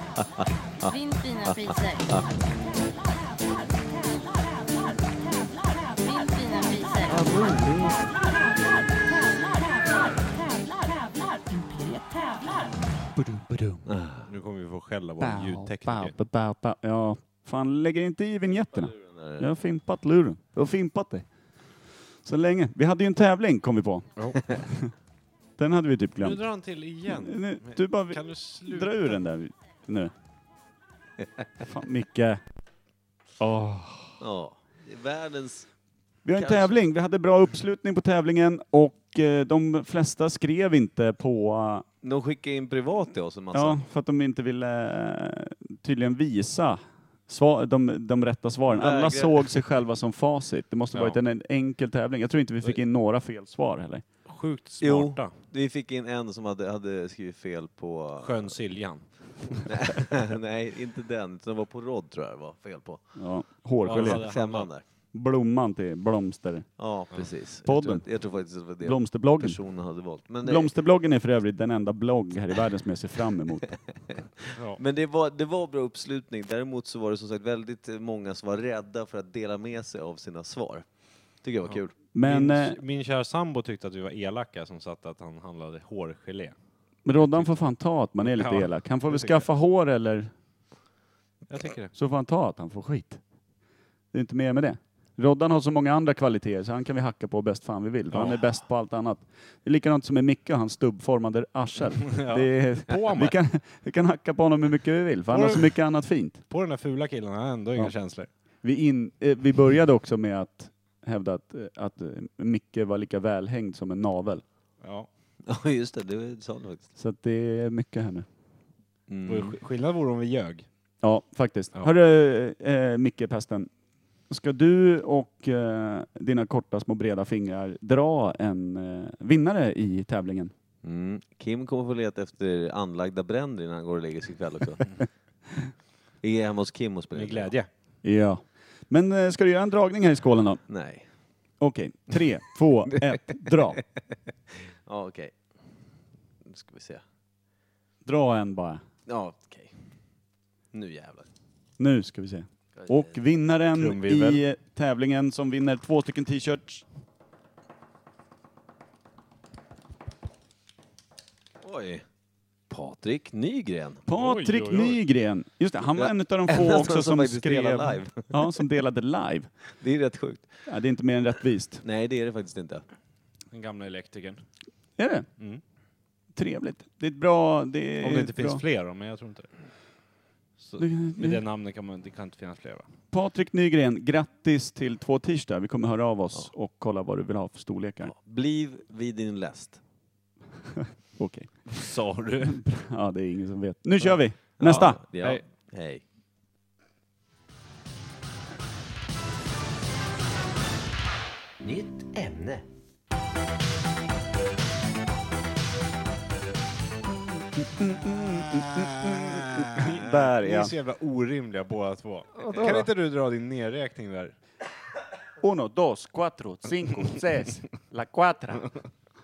Vinn fina priser. Vinn fina priser. Nu kommer vi få skäll av vår ljudtekniker. Bow, bow, bow. Ja, fan lägger inte i vinjetterna. Jag Ja. har fimpat luren. Jag har fimpat dig. Så länge. Vi hade ju en tävling kom vi på. Den hade vi typ Nu glömt. drar han till igen. Nu, du bara Kan vi- du sluta? dra ur den där nu. Fan, Micke. Åh. Ja. Det är Världens... Vi har en Kanske. tävling. Vi hade bra uppslutning på tävlingen och eh, de flesta skrev inte på... De skickar in privat till oss en massa. Ja, för att de inte ville eh, tydligen visa svar, de, de rätta svaren. Alla Vägrar. såg sig själva som facit. Det måste Ja. varit en, en enkel tävling. Jag tror inte vi fick in några fel svar heller. Sjukt Jo. smarta. Vi fick in en som hade, hade skrivit fel på... Skön Siljan. Nej, inte den. utan Den var på rodd tror jag det var fel på. Ja, Ja, hårgelé. det hade Femman där. Blomman till blomster, Ja, precis. Jag Podden. tror, jag tror faktiskt att det var det blomsterbloggen. personen hade valt. Men eh, det, Blomsterbloggen är för övrigt den enda blogg här i världen som jag ser fram emot. Ja. men det, var, det var bra uppslutning. Däremot så var det som sagt väldigt eh, många som var rädda för att dela med sig av sina svar. Tycker jag var Ja. kul. Men eh, min, min kära sambo tyckte att vi var elaka som satte att han handlade hårgelé. Roddan får fan ta att man är lite Ja, elak. Han får det väl tycker jag. skaffa hår eller Jag tycker det. så får han ta att han får skit. Det är inte mer med det. Roddan har så många andra kvaliteter så han kan vi hacka på bäst fan vi vill. för Ja. Han är bäst på allt annat. Det är likadant som med Micke och hans stubbformade arsel. Ja. Det är, På vi, mig. kan, vi kan hacka på honom hur mycket vi vill för han har så mycket annat fint. På den här fula killen har jag ändå inga Ja. känslor. Vi, in, eh, vi började också med att hävda att, eh, att eh, Micke var lika välhängd som en navel. Ja. Ja, just det. Det sa du faktiskt. Mm. Så att det är mycket här nu. Mm. Sk- Skillnad vore om vi ljög. Ja, faktiskt. Ja. Hörru, eh, Micke Pesten. Ska du och eh, dina korta små breda fingrar dra en eh, vinnare i tävlingen? Mm. Kim kommer få leta efter anlagda bränder innan han går och lägger sig ikväll också. Vi är hemma hos Kim och spelar Med in. glädje. Ja. Men eh, ska du göra en dragning här i skålen då? Nej. Okej, tre, två, ett, dra. Ja, okej. Nu ska vi se. Dra en bara. Ja, okej. Nu jävlar. Nu ska vi se. Och vinnaren Trumvirvel. i tävlingen som vinner två stycken t-shirts. Oj. Patrik Nygren. Patrik Oj, oj, oj. Nygren. Just det, han var Ja. en av de En få också som som faktiskt skrev... delade live. Ja, som delade live. Det är rätt sjukt. Ja, det är inte mer än rättvist. Nej, det är det faktiskt inte. Den gamla elektrikern. Är det? Mm. Trevligt. Det är ett bra... Det är Om det inte ett bra. finns fler då, men jag tror inte det. Så, Du- med det namnet kan man, det kan inte finnas fler va? Patrik Nygren, grattis till två t-shirtar. Vi kommer höra av oss och kolla vad du vill ha för storlekar. Ja. Bliv vid din läst. Okej. Sa du? Ja, det är ingen som vet. Nu kör vi! Nästa! Ja. ja. Hej. Hej. Nytt ämne. Där Ni är ja. så jävla orimliga båda två. Kan inte du dra din nerräkning där? Uno, dos, cuatro, cinco, seis, la cuatra,